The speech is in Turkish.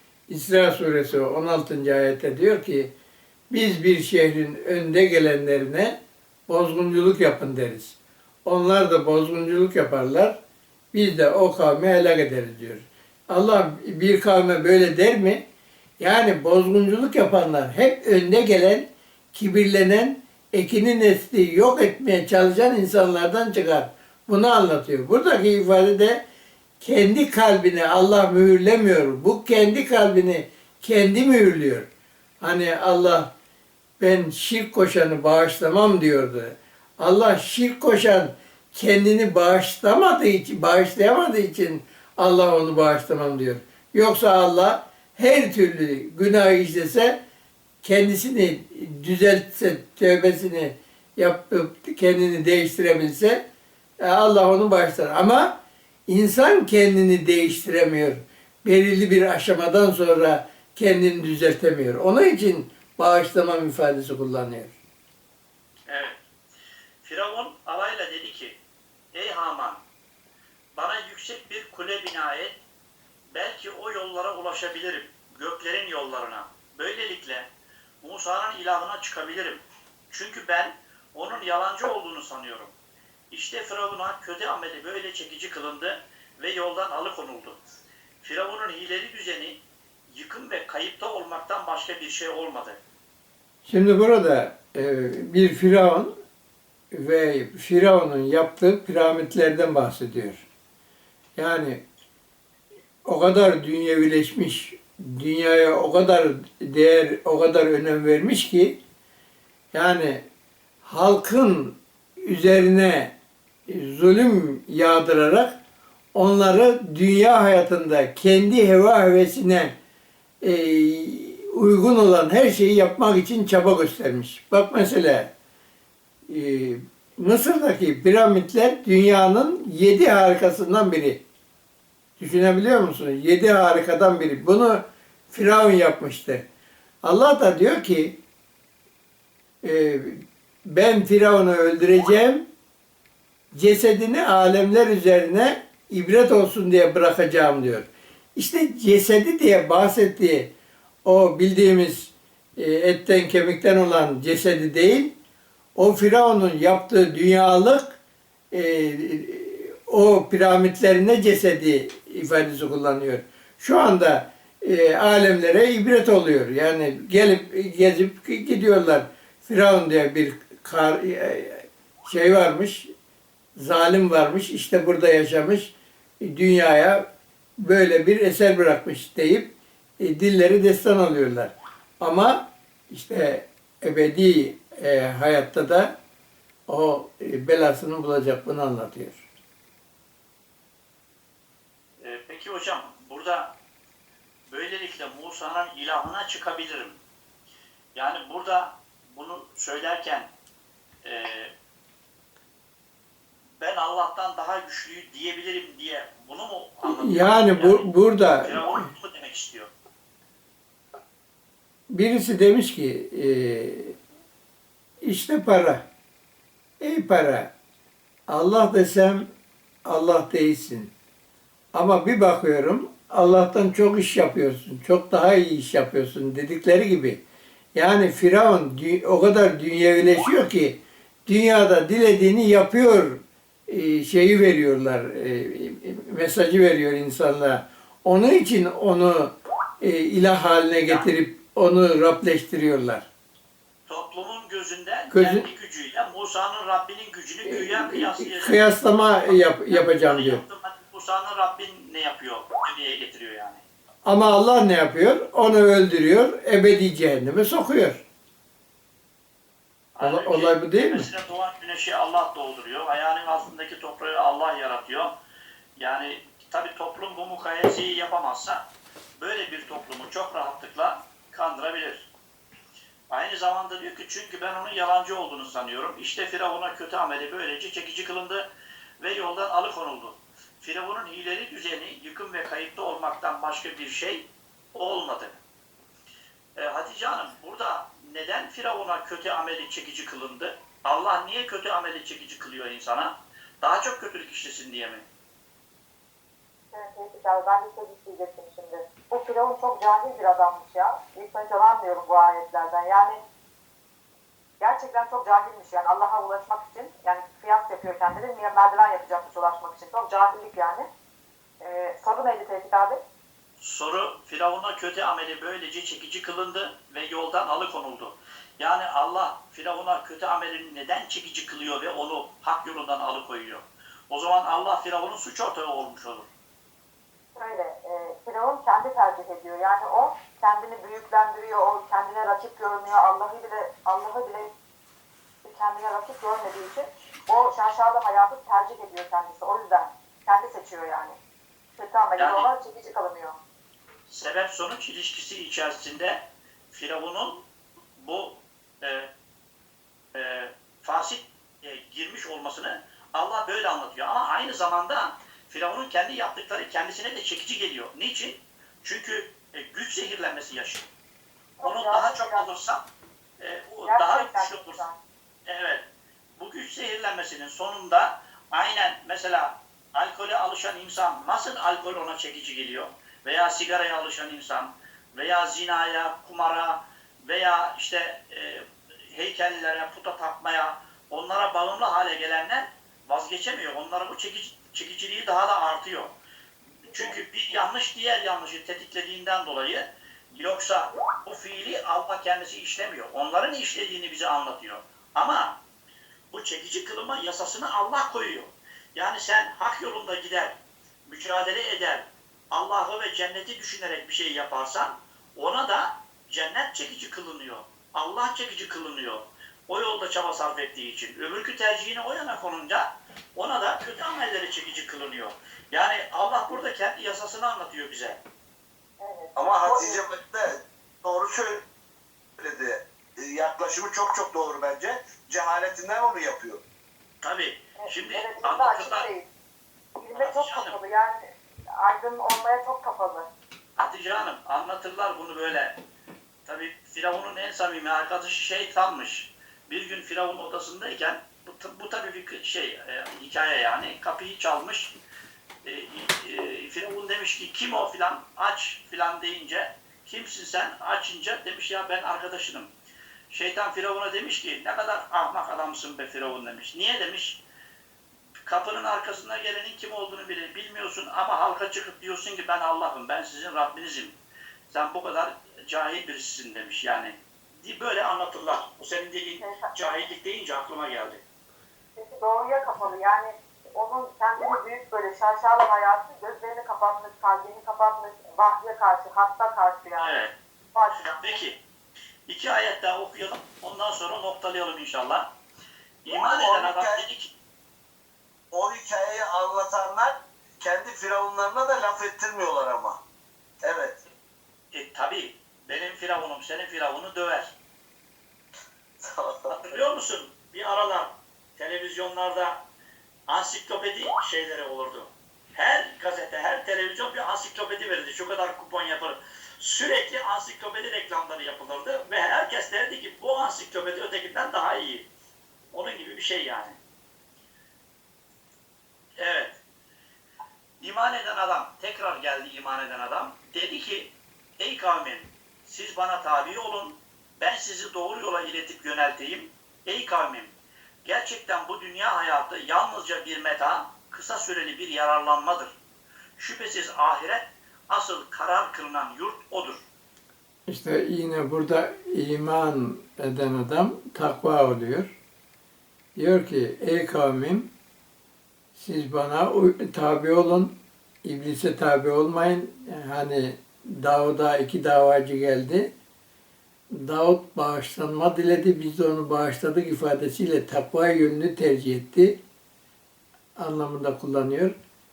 İsra suresi 16. ayette diyor ki biz bir şehrin önde gelenlerine bozgunculuk yapın deriz. Onlar da bozgunculuk yaparlar. Biz de o kavmi helak ederiz diyor. Allah bir kavme böyle der mi? Yani bozgunculuk yapanlar hep önde gelen, kibirlenen, ekini nesli yok etmeye çalışan insanlardan çıkar. Bunu anlatıyor. Buradaki ifade de kendi kalbine Allah mühürlemiyor. Bu kendi kalbini kendi mühürlüyor. Hani Allah ben şirk koşanı bağışlamam diyordu. Allah şirk koşan kendini bağışlamadığı için, bağışlayamadığı için Allah onu bağışlamam diyor. Yoksa Allah her türlü günah işlese kendisini düzeltse, tövbesini yapıp kendini değiştirebilse e, Allah onu bağışlar. Ama insan kendini değiştiremiyor. Belirli bir aşamadan sonra kendini düzeltemiyor. Onun için bağışlamam ifadesi kullanıyor. Evet. Firavun alayla dedi ki, Ey Haman, bana yüksek bir kule bina et, belki o yollara ulaşabilirim, göklerin yollarına. Böylelikle Musa'nın ilahına çıkabilirim. Çünkü ben onun yalancı olduğunu sanıyorum. İşte Firavun'a kötü ameli böyle çekici kılındı ve yoldan alıkonuldu. Firavun'un hileri düzeni yıkım ve kayıpta olmaktan başka bir şey olmadı. Şimdi burada e, bir firavun ve firavunun yaptığı piramitlerden bahsediyor. Yani o kadar dünyevileşmiş, dünyaya o kadar değer, o kadar önem vermiş ki yani halkın üzerine zulüm yağdırarak onları dünya hayatında kendi heva hevesine e, uygun olan her şeyi yapmak için çaba göstermiş. Bak mesela e, Mısır'daki piramitler dünyanın yedi harikasından biri. Düşünebiliyor musunuz? Yedi harikadan biri. Bunu Firavun yapmıştı. Allah da diyor ki e, ben Firavun'u öldüreceğim cesedini alemler üzerine ibret olsun diye bırakacağım diyor. İşte cesedi diye bahsettiği o bildiğimiz e, etten kemikten olan cesedi değil, o Firavun'un yaptığı dünyalık e, o piramitlerine cesedi ifadesi kullanıyor. Şu anda e, alemlere ibret oluyor. Yani gelip gezip gidiyorlar. Firavun diye bir kar, e, şey varmış, zalim varmış, işte burada yaşamış, dünyaya böyle bir eser bırakmış deyip e, dilleri destan alıyorlar. Ama işte ebedi e, hayatta da o e, belasını bulacak bunu anlatıyor. Ee, peki hocam burada böylelikle Musa'nın ilahına çıkabilirim. Yani burada bunu söylerken e, ben Allah'tan daha güçlüyü diyebilirim diye bunu mu anlatıyor? Yani bu burada Firavun mu demek istiyor? birisi demiş ki e, işte para. Ey para. Allah desem Allah değilsin. Ama bir bakıyorum Allah'tan çok iş yapıyorsun. Çok daha iyi iş yapıyorsun dedikleri gibi. Yani Firavun o kadar dünyevileşiyor ki dünyada dilediğini yapıyor şeyi veriyorlar. e, mesajı veriyor insanlara. Onun için onu e, ilah haline getirip onu Rableştiriyorlar. Toplumun gözünden Gözü- kendi gücüyle Musa'nın Rabbinin gücünü güya kıyaslayacak. Kıyaslama yap, yapacağım diyor. Musa'nın Rabbin ne yapıyor? Nereye getiriyor yani? Ama Allah ne yapıyor? Onu öldürüyor, ebedi cehenneme sokuyor. Olay- olay bu değil mi? tepesine doğan güneşi Allah dolduruyor. Ayağının altındaki toprağı Allah yaratıyor. Yani tabi toplum bu mukayeseyi yapamazsa böyle bir toplumu çok rahatlıkla kandırabilir. Aynı zamanda diyor ki çünkü ben onun yalancı olduğunu sanıyorum. İşte Firavun'a kötü ameli böylece çekici kılındı ve yoldan alıkonuldu. Firavun'un hileri düzeni yıkım ve kayıpta olmaktan başka bir şey olmadı. E, Hatice Hanım burada neden Firavun'a kötü ameli çekici kılındı? Allah niye kötü ameli çekici kılıyor insana? Daha çok kötülük işlesin diye mi? Evet, peki abi ben de çok isteyecektim şimdi. Bu Firavun çok cahil bir adammış ya. Önce onu anlıyorum bu ayetlerden. Yani gerçekten çok cahilmiş yani Allah'a ulaşmak için. Yani kıyas yapıyor kendine. Niye merdiven yapacakmış ulaşmak için. Çok cahillik yani. Ee, soru neydi Tevfik abi? Soru Firavun'a kötü ameli böylece çekici kılındı ve yoldan alıkonuldu. Yani Allah Firavun'a kötü amelini neden çekici kılıyor ve onu hak yolundan alıkoyuyor? O zaman Allah Firavun'un suç ortağı olmuş olur. Şöyle, e, Firavun kendi tercih ediyor. Yani o kendini büyüklendiriyor, o kendine rakip görmüyor. Allah'ı bile Allah'ı bile kendine rakip görmediği için o şaşalı hayatı tercih ediyor kendisi. O yüzden kendi seçiyor yani. Kötü ameli Yani- ona çekici kalınıyor. Sebep sonuç ilişkisi içerisinde Firavun'un bu e, e, fasit e, girmiş olmasını Allah böyle anlatıyor. Ama aynı zamanda Firavun'un kendi yaptıkları kendisine de çekici geliyor. Niçin? Çünkü e, güç zehirlenmesi yaşıyor. Onu daha çok olursa e, o daha Gerçekten güçlü çok olursa güzel. Evet. Bu güç zehirlenmesinin sonunda aynen mesela alkole alışan insan nasıl alkol ona çekici geliyor? Veya sigaraya alışan insan veya zinaya, kumara veya işte e, heykellere, puta tapmaya onlara bağımlı hale gelenler vazgeçemiyor. Onlara bu çekici, çekiciliği daha da artıyor. Çünkü bir yanlış diğer yanlışı tetiklediğinden dolayı yoksa bu fiili Allah kendisi işlemiyor. Onların işlediğini bize anlatıyor. Ama bu çekici kılma yasasını Allah koyuyor. Yani sen hak yolunda gider, mücadele eder, Allah'ı ve cenneti düşünerek bir şey yaparsan ona da cennet çekici kılınıyor. Allah çekici kılınıyor. O yolda çaba sarf ettiği için. Öbürkü tercihini o yana konunca ona da kötü amelleri çekici kılınıyor. Yani Allah burada kendi yasasını anlatıyor bize. Evet. Ama Hatice de doğru söyledi. E, Yaklaşımı çok çok doğru bence. Cehaletinden onu yapıyor. Tabii. Evet, Şimdi evet, ilme açık anlatırlar. değil. İlme çok kapalı yani aydın olmaya çok kapalı. Hatice Hanım anlatırlar bunu böyle. Tabi Firavun'un en samimi arkadaşı şeytanmış. Bir gün Firavun odasındayken bu, bu tabi bir şey e, hikaye yani kapıyı çalmış. E, e, Firavun demiş ki kim o filan aç filan deyince kimsin sen açınca demiş ya ben arkadaşınım. Şeytan Firavun'a demiş ki ne kadar ahmak adamsın be Firavun demiş. Niye demiş? Kapının arkasında gelenin kim olduğunu bile bilmiyorsun ama halka çıkıp diyorsun ki ben Allah'ım, ben sizin Rabbinizim. Sen bu kadar cahil birisisin demiş yani. Di- Böyle anlatırlar. Bu senin dediğin cahillik deyince aklıma geldi. Çünkü doğruya kapalı yani onun kendini büyük böyle şaşalı hayatı gözlerini kapatmış, kalbini kapatmış, vahye karşı, hakka karşı yani. Evet. Açıdan. Peki. İki ayet daha okuyalım. Ondan sonra noktalayalım inşallah. İman eden adam dedi ki O hikayeyi anlatanlar kendi firavunlarına da laf ettirmiyorlar ama. Evet. e, tabii benim firavunum senin firavunu döver. Hatırlıyor musun? Bir aralar televizyonlarda ansiklopedi şeyleri olurdu. Her gazete, her televizyon bir ansiklopedi verirdi. Şu kadar kupon yapılır. Sürekli ansiklopedi reklamları yapılırdı ve herkes derdi ki bu ansiklopedi ötekinden daha iyi. Onun gibi bir şey yani. Evet. İman eden adam, tekrar geldi iman eden adam. Dedi ki, ey kavmim siz bana tabi olun, ben sizi doğru yola iletip yönelteyim. Ey kavmim, gerçekten bu dünya hayatı yalnızca bir meta, kısa süreli bir yararlanmadır. Şüphesiz ahiret asıl karar kılınan yurt odur. İşte yine burada iman eden adam takva oluyor. Diyor ki ey kavmim siz bana tabi olun, iblise tabi olmayın. Hani Davud'a iki davacı geldi. Davut bağışlanma diledi, biz de onu bağışladık ifadesiyle takva yönünü tercih etti. Anlamında kullanıyor.